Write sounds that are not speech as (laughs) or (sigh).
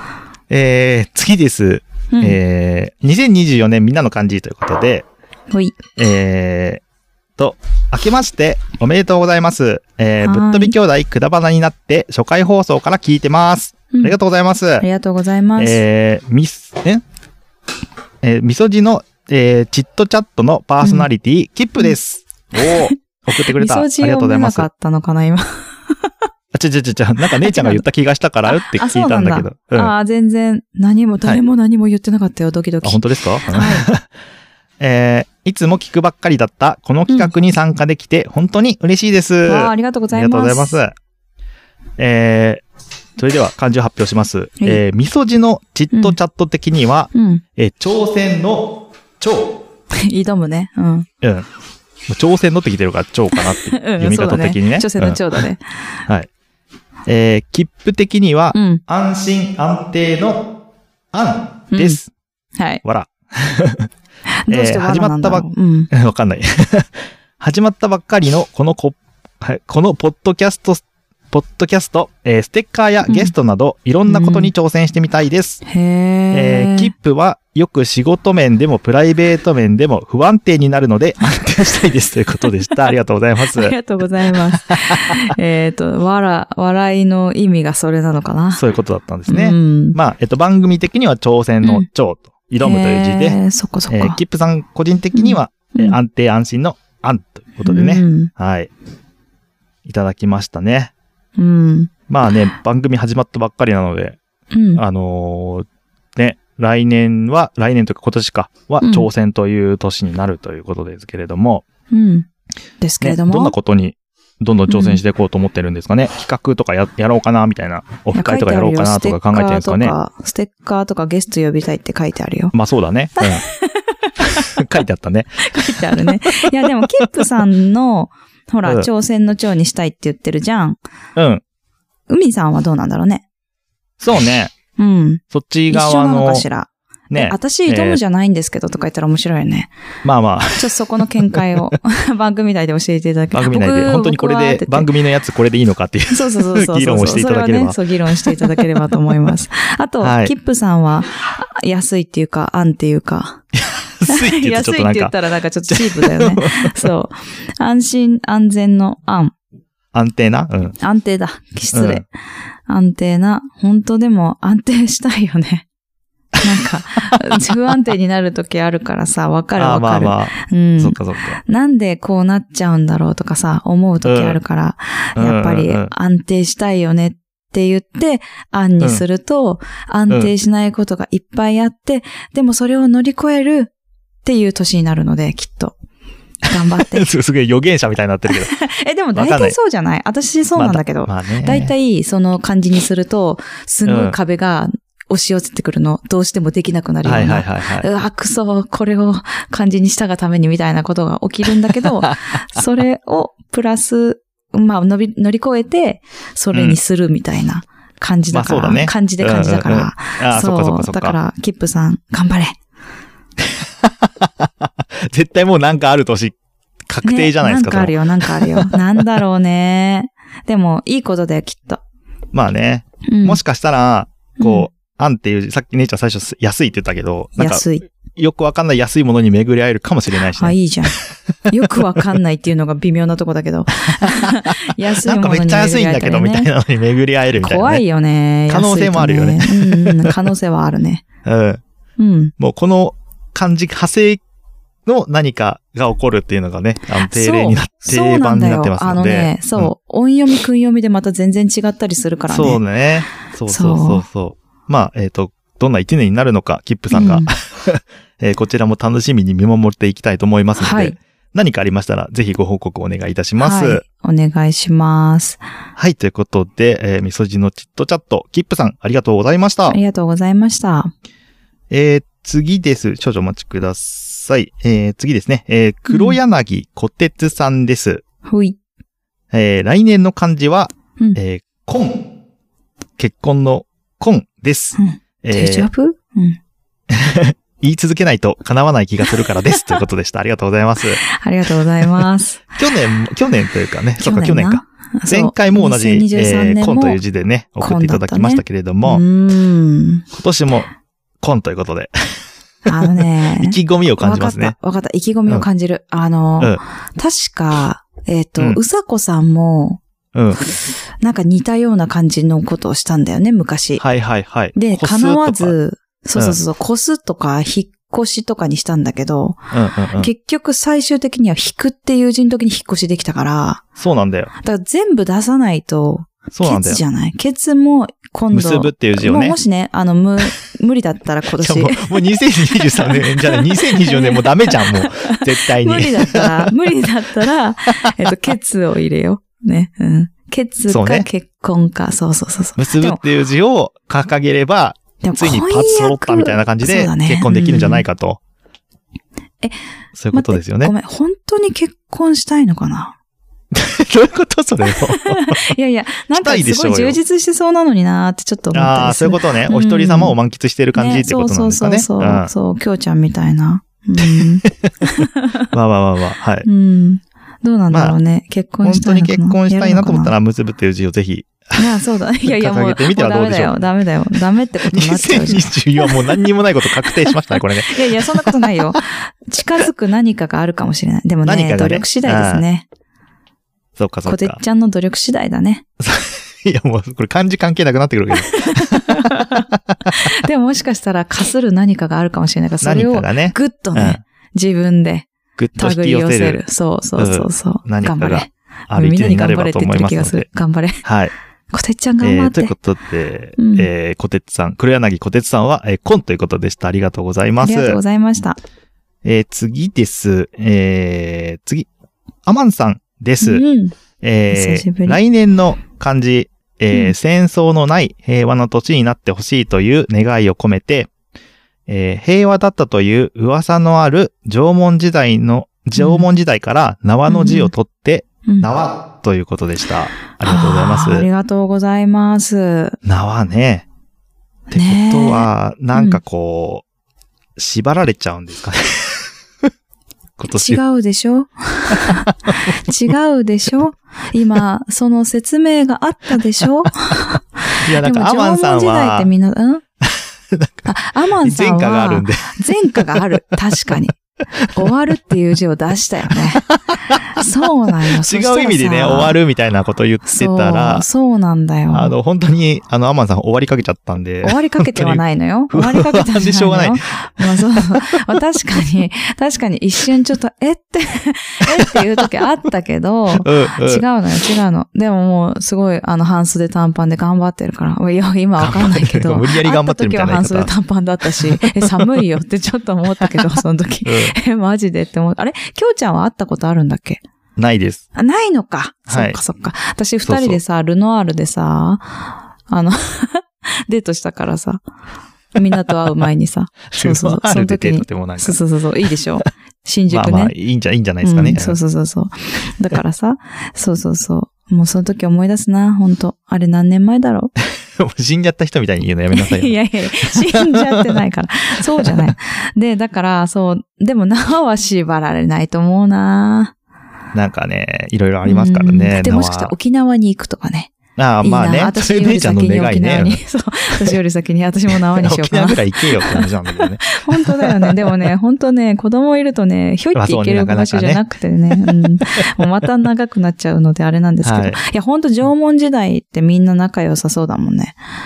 えー、次です。うんえー、2024年みんなの漢字ということで、ほい。えー、と、明けましておめでとうございます。えー、はーいぶっ飛び兄弟くだばなになって初回放送から聞いてます。あありがとうございます。ありがとうございます。えー、ミス、ええーみそじの、えー、チットチャットのパーソナリティ、キップです。おお (laughs) 送ってくれみた。あそりじがとうをござ見いまなす。かあ、ったのかな、今。ちょちょちょちょ、なんか姉ちゃんが言った気がしたからよってあ、聞そいうたなんんだだけど。。うん。あ、あー、全然、何も、誰も何も言ってなかったよ、ドキドキ。本当ですか、は (laughs) えー、いつも聞くばっかりだったこの企画に参加できて本当に嬉しいです。い。わあ、ありがとうござあいりがとうまごす。ざいます。えー、それでは漢字を発表します。いえー、みそじのチットチャット的には、うん。 (laughs) えー、挑戦の超。挑むね。うん。うん。もう挑戦のってきてるから超かなっていう読み方的にね。女性の長だね。うんはい。えー、切符的には、うん。安心安定の安です。はい。わら。どうしてわらなんだろうえー始まう (laughs) ん。わかんない。 (laughs) 始まったばっかりのこのこ、はいこのポッドキャスト、ポッドキャスト、えーステッカーやゲストなど、いろんなことに挑戦してみたいです。へええー、切符はよく仕事面でもプライベート面でも不安定になるので安定したいですということでした。ありがとうございます (laughs) あ。りがとうございます。 (laughs) えっと、わら、笑いの意味がそれなのかな。そういうことだったんですうね。ん。まあ、えっと、番組的には挑戦の挑と、挑むという字で、へー。そっかそっえかー、。切符さん個人的には、うんえー安定安心の安ということでね。ね。はい。いただきましたね。うん。まあね、番組始まったばっかりなので、うん。あのーね、来年は、来年というか今年かはうん挑戦という年になるということですけれども、うん。ですけねれどどんも。なことにどんどん挑戦していこうと思ってるんですかね、企画とかややろうかなみたいな、オフ会とかやろうかなとか考えてるんですかね。ステッカーとか、ステッカーとかゲスト呼びたいって書いてあるよ。まあそうだね。 (laughs) うん書いてあったね。書いてあるね。いや、でも、キップさんの、ほら、うん挑戦の長にしたいって言ってるじゃん。うん。海さんはどうなんだろうね。そうね。うん。そっち一緒側なののか、しら。えね。私、挑むじゃないんですけど、とか言ったら面白いよね。まあまあ、ちょっとそこの見 (laughs) 解を番組内で教えていただけ番組内で、僕本当にこれ僕はっで、て言って番組のやつこれでいいのかっていう。そうそうそうそうそう。議論をしていただければそはねそう、議論していただければと思います。 (laughs) あと、はいキップさんは、あ安いっていうか、安っていうか。安いって言うとちょっとなん (laughs) 安いって言っか、たらなんかちょっとチープ (laughs) だよね。そう。安心、安全の安。安定なうん。安定だ。失礼。うん安定な。本当でも安定したいよね。 (laughs) なんか、不安定になる時あるからさ、わかるあわあまかある。まあ、うん。そっかそっか。なんでこうなっちゃうんだろうとかさ、思う時あるから、うんやっぱりうんうんうん安定したいよねって言って、案にすると、安定しないことがいっぱいあって、でもそれを乗り越えるっていう年になるので、きっと。頑張っ (laughs) て。すすげえ予言者みたいになってるけど。え、でも大わかんない体そうじゃない私 (laughs) そうなんだけど。まあね。大体その感じにすると、すごい壁が押し寄せてくるの。どうしてもできなくなるようはいはいな。はいはうい。わ、くそ、これを漢字にしたがためにみたいなことが起きるんだけ (laughs) ど、それをプラス、まあ、乗り、乗り越えて、それにするみたいな感じだから、まあそうだね漢字で漢字だかうんうんうんら、ああ、そっかそっかそっだかか。ら、キップさん、頑張れ。絶対もうなんかある年、確定じゃないですか。ね、なんかあるそよ、なんかあるよ。なんだろうね。でも、いいことだよ、きっと。のまあね。うん、もしかしたら、うんこう、安っていう、さっき姉ちゃん最初安いって言ったけど、なんか、安い。よくわかんない安いものに巡り合えるかもしれないしあ、ね。いいじゃん。よくわかんないっていうのが微妙なとこだ (laughs) けど。安いなんもかのめにっちゃ安いんだけど、みたい巡り合えたりねなのに巡り合えるみたいな怖ね。いよね。可能性もあるよね安いとね。うん、うん、可能性はあるね。うん。うん。もうこの漢字、派生の何かが起こるっていうのがね、あの定例になって、そうそう定な番んにだなよってますあのので。ね、うんそう、音読み、訓読みでまた全然違ったりするからね。そうね。そうそうそうそう。まあ、えっ、と、どんな一年になるのか、キップさんが、うん (laughs) えーこちらも楽しみに見守っていきたいと思いますので、はい何かありましたら、ぜひご報告お願いいたします。はい、はい。お願いします。ということで、えーみそじのチットチャット、キップさん、ありがとうございましたあ。りがとうございました。えー次です。少々お待ちください。えー次ですね。えー黒柳小鉄さんです。ほい。えー来年の漢字は、うん。えー、婚。結婚の婚です。うんえーデジャブうん。言い続けないと叶わない気がするから (laughs) です。ということでした。ありがとうございます。ありがとうございます。去年、去年というかね、 (laughs) そうか、去年か。な。そう前回も同じ、え2023ー、年コもンという字でね、送っていただきましたけれども、うーん。今年もコンということで、。あのね (laughs) 意気込みを感じますわかねっ。た。わかった。意気込みを感じる。あの、うん確か、えっ、と、うんうさこさんも、うん。なんか似たような感じのことをしたんだよね、昔。はいはいはい。で、個数叶わとず、そうそうそう、こすとか、引っ越しとかにしたんだけど、か。うんうんうん。結局最終的には引くっていう字の時に引っ越しできたから、そうなんだよ。だから全部出さないと、そうなんケだツよじ。ゃないケツも今度、結ぶっていう字をもうねも。しね、あ (laughs) の、無、無理だったら今じゃあ年 (laughs) もう、もう2023年、じゃない、2024年もうダメじゃん、もう。絶対に。 (laughs) 無理だったら、無理だったら、えっと、ケツを入れよう。ね。うん。結そうかね結婚か。そうそうそうそう。結ぶっていう字を掲げれば、でもついにパーツ揃ったみたいな感じで結婚できるんじゃないか。かと。うんえそういうことですよねご。めん、本当に結婚したいのかな (laughs) どういうことそれを。いやいや、なんかしたいですしごょういよ充実してそうなのになーってちょっと思ったああ、りすそうる。いうことね。うんお一人様を満喫している感じってことなんですかね。そううんそうそうまそう、きょうちゃんみたいな。 (laughs) あまあまあまあ、はい。うん。うんどうなんだろうね。結婚本し当たいにのかな結婚したいなと思ったら。ら、結ぶっていう字をぜひ。まあそ (laughs) うだ。いやいや、も掲う、もげうてみてはダどうメでだしょうよ、ダメだよ。ダメってことになっちゃうじゃん。 2024はもう何にもないこと確定しましたね、これ (laughs) ね。いやいや、そんなことない (laughs) よ。近づく何かがあるかもしれない。でも何かね、がね努力次第ですね。そうか、そこうてっか。ちゃんの努力次第だね。いや、もう、これ漢字関係なくなってくるけど、でももしかしたら、かする何かがあるかもしれないから、そ何れかをがね、ぐっとうんね、自分でぐっと引手繰きり寄寄せせるる。そうそうそうそう。何か頑張がれ。ある一みんな年にになれば頑張れってと言っ思ているま気すがのするで。。頑張れ。はい。こてっちゃん頑え張ー、っとて。いうことで、うんえー、小鉄さん、黒柳小鉄さんは、えー、コンということでした。ありがとうございあますり。がとうございました。えー、次です。えー、次。アマンさんです。うん。久えしぶー、り来年の漢字、えーうん戦争のない平和の年になってほしいという願いを込めて、えー平和だったという噂のある縄文時代の、縄文時代から縄の字を取って、うん縄ということでした。ありがとうございまあーありす。がとうございます。縄ね。ってことは、なんかこう、縛られちゃうんですかね。 (laughs) 今年違うで (laughs) しょ違うでしょ今、その説明があったでしょいや、なんかアマンさんでも縄文時代っはて、みんな、うんあ、アマンさ前んは、科があるんで、前科がある。確かに。終わるっていう字を出したよね。 (laughs) そうなんよ。違う意味でね、終わるるみたいなこと言ってたら、そう、そうなんだよ。あの、本当に、あの、アマンさん終わりかけちゃったんで終、わりかけてはないのよ。本終当わにりかけてはな不いのよ。安でしょうがないまあそう。まあ確かに、確かに一瞬ちょっと、えって、えっていう時あったけど、うん、うん。違うのよ、違うの。でももう、すごい、あの、半袖短パンで頑張ってるから。いや、今わかんないけど。頑張ってる無理やり頑張ってるみたいな言会いった時は方半袖短パンだったし、え、寒いよってちょっと思ったけ (laughs) ど、その時。え、マジでって思った。あれきょうちゃんは会ったことあるんだっけうんないです。あ、ないのか。そはっいかそっか。私二人でさ、ルノアールでさ、あの、 (laughs) デートしたからさ、みんなと会う前 (laughs) にさ。そうそうそうあるでその時デにートってもうなんかそう、そうそうそう、いいでしょ新宿まあね。まあ、いいんじゃ、いいんじゃないですかうねん。そうそうそうそう。だからさ、そうそうそう。もうその時思い出すな、本当あれ何年前だろ (laughs) もう死んじゃった人みたいに言うのやめなさい (laughs) いよ。やいやいや、死んじゃってないから。そうじゃない。で、だから、そう、でも縄は縛られないと思うななんかね、いろいろありますからうんね、で、もしかしたら沖縄に行くとかね。縄ああ、まあいいなね、そ私れよ姉りちゃんの先に願い沖縄に。ね。そう。私より先に私も縄にしよう沖か縄なぐ。らい行けよって話なんだけどね。本当だ (laughs) よね。でもね、本当ね、子供いるとね、ひょいっていけるまあそうね場所じゃなくてね、うん、もうまた長くなっちゃうのであれなんですけど、はいい、や、本当縄文時代ってみんな仲良さそうだもんね。